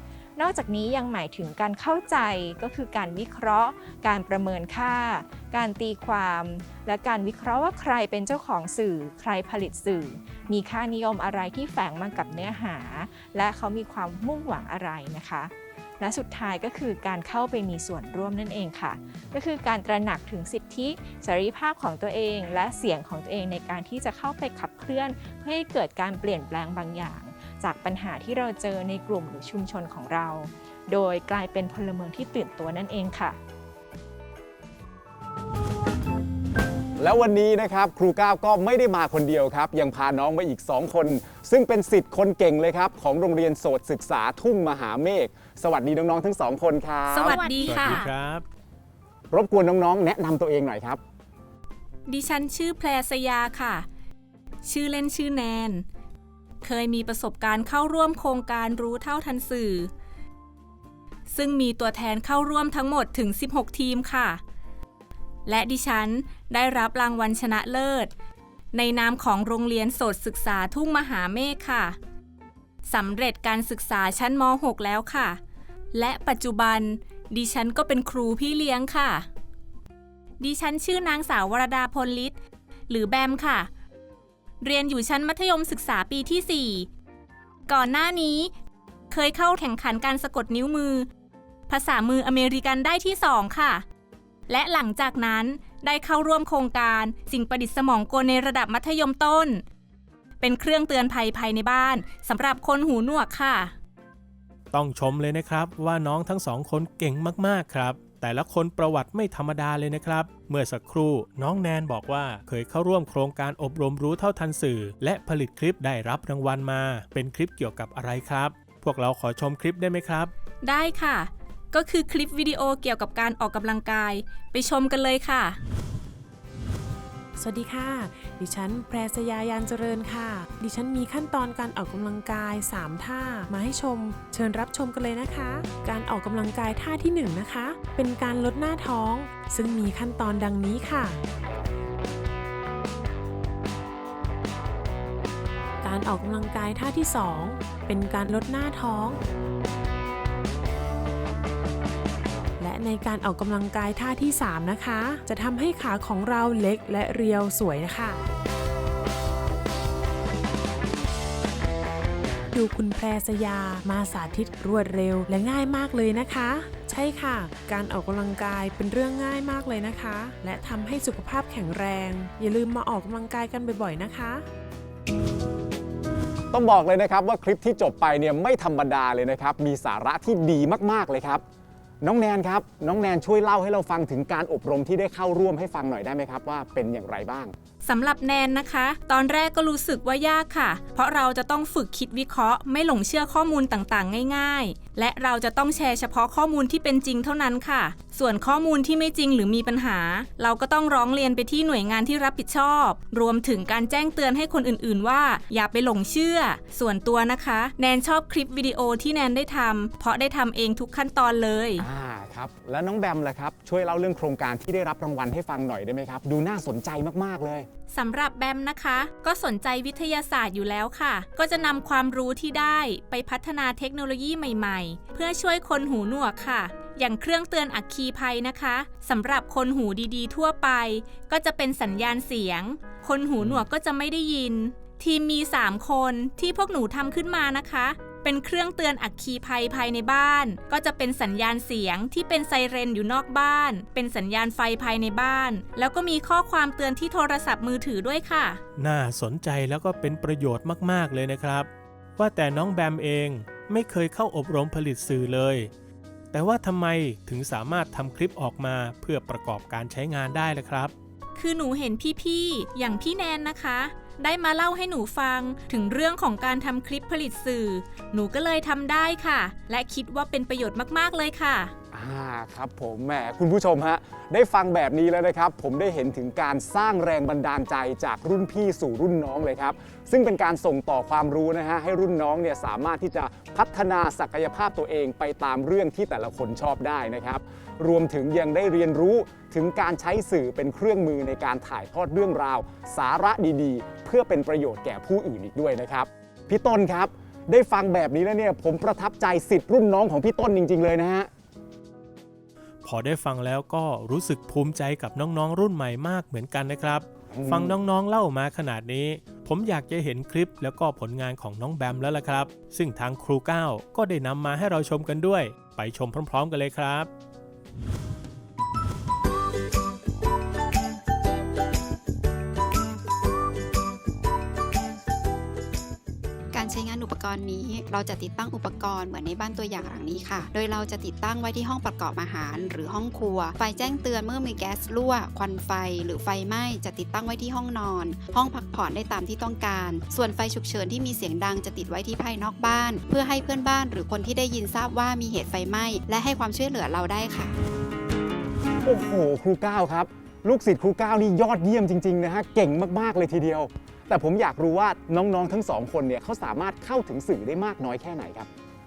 นอกจากนี้ยังหมายถึงการเข้าใจก็คือการวิเคราะห์ การประเมินค่า การตีความ และการวิเคราะห์ว่าใครเป็นเจ้าของสื่อ ใครผลิตสื่อ มีค่านิยมอะไรที่แฝงมากับเนื้อหา และเขามีความมุ่งหวังอะไรนะคะ และสุดท้ายก็คือการเข้าไปมีส่วนร่วมนั่นเองค่ะ ก็คือการตระหนักถึงสิทธิเสรีภาพของตัวเอง และเสียงของตัวเองในการที่จะเข้าไปขับเคลื่อน เพื่อให้เกิดการเปลี่ยนแปลงบางอย่าง จากปัญหาที่เราเจอในกลุ่มหรือชุมชนของเรา โดยกลายเป็นพลเมืองที่ตื่นตัวนั่นเองค่ะ แล้ววันนี้นะครับครูก้าวก็ไม่ได้มาคนเดียวครับ ยังพาน้องมาอีก 2 คน ซึ่งเป็นสิทธิ์คนเก่งเลยครับ ของโรงเรียนโสตศึกษาทุ่งมหาเมฆสวัสดีน้องๆทั้งสองคนครับสวัสดีสวัสค่ะ ดีครับ รบกวนน้องๆ แนะนำตัวเองหน่อยครับ ดิฉันชื่อแพรสยาค่ะ ชื่อเล่นชื่อแนน เคยมีประสบการณ์เข้าร่วมโครงการรู้เท่าทันสื่อ ซึ่งมีตัวแทนเข้าร่วมทั้งหมดถึง 16 ทีมค่ะ และดิฉันได้รับรางวัลชนะเลิศ ในนามของโรงเรียนโสตศึกษาทุ่งมหาเมฆค่ะสำเร็จการศึกษาชั้นม .6 แล้วค่ะ และปัจจุบัน ดิฉันก็เป็นครูพี่เลี้ยงค่ะ ดิฉันชื่อนางสาววรดาพลลิศหรือแบมค่ะ เรียนอยู่ชั้นมัธยมศึกษาปีที่ 4 ก่อนหน้านี้ เคยเข้าแข่งขันการสะกดนิ้วมือ ภาษามืออเมริกันได้ที่2ค่ะ และหลังจากนั้นได้เข้าร่วมโครงการสิ่งประดิษฐ์สมองกลในระดับมัธยมต้น เป็นเครื่องเตือนภัยภายในบ้านสำหรับคนหูหนวกค่ะ ต้องชมเลยนะครับว่าน้องทั้งสองคนเก่งมากๆครับ แต่ละคนประวัติไม่ธรรมดาเลยนะครับ เมื่อสักครู่น้องแนนบอกว่าเคยเข้าร่วมโครงการอบรมรู้เท่าทันสื่อ และผลิตคลิปได้รับรางวัลมา เป็นคลิปเกี่ยวกับอะไรครับ พวกเราขอชมคลิปได้ไหมครับ ได้ค่ะ ก็คือคลิปวิดีโอเกี่ยวกับการออกกำลังกาย ไปชมกันเลยค่ะ สวัสดีค่ะ ดิฉันแพรสยายานเจริญค่ะ ดิฉันมีขั้นตอนการออกกำลังกาย 3 ท่ามาให้ชม เชิญรับชมกันเลยนะคะ การออกกำลังกายท่าที่ 1 นะคะ เป็นการลดหน้าท้อง ซึ่งมีขั้นตอนดังนี้ค่ะการออกกำลังกายท่าที่ 2 เป็นการลดหน้าท้อง ในการออกกำลังกายท่าที่ 3 นะคะ จะทำให้ขาของเราเล็กและเรียวสวยนะคะดูคุณแพรสยามาสาธิตรวดเร็วและง่ายมากเลยนะคะ ใช่ค่ะ การออกกำลังกายเป็นเรื่องง่ายมากเลยนะคะ และทำให้สุขภาพแข็งแรง อย่าลืมมาออกกำลังกายกันบ่อยๆนะคะ ต้องบอกเลยนะครับว่าคลิปที่จบไปเนี่ยไม่ธรรมดาเลยนะครับ มีสาระที่ดีมากๆเลยครับ น้องแนนครับ น้องแนนช่วยเล่าให้เราฟังถึงการอบรมที่ได้เข้าร่วมให้ฟังหน่อยได้ไหมครับว่าเป็นอย่างไรบ้าง สำหรับแนนนะคะ ตอนแรกก็รู้สึกว่ายากค่ะ เพราะเราจะต้องฝึกคิดวิเคราะห์ ไม่หลงเชื่อข้อมูลต่างๆ ง่าย ๆ และเราจะต้องแชร์เฉพาะข้อมูลที่เป็นจริงเท่านั้นค่ะ ส่วนข้อมูลที่ไม่จริงหรือมีปัญหา เราก็ต้องร้องเรียนไปที่หน่วยงานที่รับผิดชอบ รวมถึงการแจ้งเตือนให้คนอื่นๆ ว่า อย่าไปหลงเชื่อ ส่วนตัวนะคะ แนนชอบคลิปวิดีโอที่แนนได้ทำเพราะได้ทำเองทุกขั้นตอนเลยอ่าครับแล้วน้องแบมล่ะครับช่วยเล่าเรื่องโครงการที่ได้รับรางวัลให้ฟังหน่อยได้ไหมครับ ดูน่าสนใจมากๆเลยสำหรับแบมนะคะ ก็สนใจวิทยาศาสตร์อยู่แล้วค่ะ ก็จะนำความรู้ที่ได้ไปพัฒนาเทคโนโลยีใหม่ๆ เพื่อช่วยคนหูหนวกค่ะ อย่างเครื่องเตือนอัคคีภัยนะคะสำหรับคนหูดีๆ ทั่วไป ก็จะเป็นสัญญาณเสียง คนหูหนวกก็จะไม่ได้ยิน ทีมมี 3 คนที่พวกหนูทำขึ้นมานะคะ เป็นเครื่องเตือนอัคคีภัยภายในบ้าน ก็จะเป็นสัญญาณเสียงที่เป็นไซเรนอยู่นอกบ้าน เป็นสัญญาณไฟภายในบ้าน แล้วก็มีข้อความเตือนที่โทรศัพท์มือถือด้วยค่ะ น่าสนใจแล้วก็เป็นประโยชน์มากๆเลยนะครับ ว่าแต่น้องแบมเองไม่เคยเข้าอบรมผลิตสื่อเลย แต่ว่าทำไมถึงสามารถทำคลิปออกมาเพื่อประกอบการใช้งานได้ล่ะครับ คือหนูเห็นพี่ๆ อย่างพี่แนนนะคะ ได้มาเล่าให้หนูฟังถึงเรื่องของการทำคลิปผลิตสื่อ หนูก็เลยทำได้ค่ะ และคิดว่าเป็นประโยชน์มากๆเลยค่ะ อ่าครับผมแหมคุณผู้ชมฮะได้ฟังแบบนี้แล้วนะครับ ผมได้เห็นถึงการสร้างแรงบันดาลใจจากรุ่นพี่สู่รุ่นน้องเลยครับ ซึ่งเป็นการส่งต่อความรู้นะฮะให้รุ่นน้องเนี่ยสามารถที่จะพัฒนาศักยภาพตัวเองไปตามเรื่องที่แต่ละคนชอบได้นะครับ รวมถึงยังได้เรียนรู้ถึงการใช้สื่อเป็นเครื่องมือในการถ่ายทอดเรื่องราว สาระดีๆ เพื่อเป็นประโยชน์แก่ผู้อื่นอีกด้วยนะครับพี่ต้นครับ ได้ฟังแบบนี้แล้วเนี่ยผมประทับใจสิทธิ์รุ่นน้องของพี่ต้นจริง ๆ เลยนะฮะ พอได้ฟังแล้วก็รู้สึกภูมิใจกับน้องๆ รุ่นใหม่มากเหมือนกันนะครับอืมฟังน้องๆเล่ามาขนาดนี้ ผมอยากจะเห็นคลิปแล้วก็ผลงานของน้องแบมแล้วล่ะครับ ซึ่งทางครูก้าวก็ได้นำมาให้เราชมกันด้วย ไปชมพร้อม ๆ กันเลยครับ การใช้งานอุปกรณ์รณ์นี้ เราจะติดตั้งอุปกรณ์เหมือนในบ้านตัวอย่างหลังนี้ค่ะ โดยเราจะติดตั้งไว้ที่ห้องประกอบอาหาร หรือห้องครัว ไฟแจ้งเตือนเมื่อมีแก๊สรั่ว ควันไฟ หรือไฟไหม้จะติดตั้งไว้ที่ห้องนอน ห้องพักผ่อนได้ตามที่ต้องการ ส่วนไฟฉุกเฉินที่มีเสียงดังจะติดไว้ที่ภายนอกบ้าน เพื่อให้เพื่อนบ้านหรือคนที่ได้ยินทราบว่ามีเหตุไฟไหม้ และให้ความช่วยเหลือเราได้ค่ะ โอ้โห ครูก้าวครับ ลูกศิษย์ครูก้าวนี่ยอดเยี่ยมจริงๆนะฮะ เก่งมากๆเลยทีเดียว แต่ผมอยากรู้ว่าน้องๆทั้งสองคนเนี่ยเขาสามารถเข้าถึงสื่อได้มากน้อยแค่ไหนครับ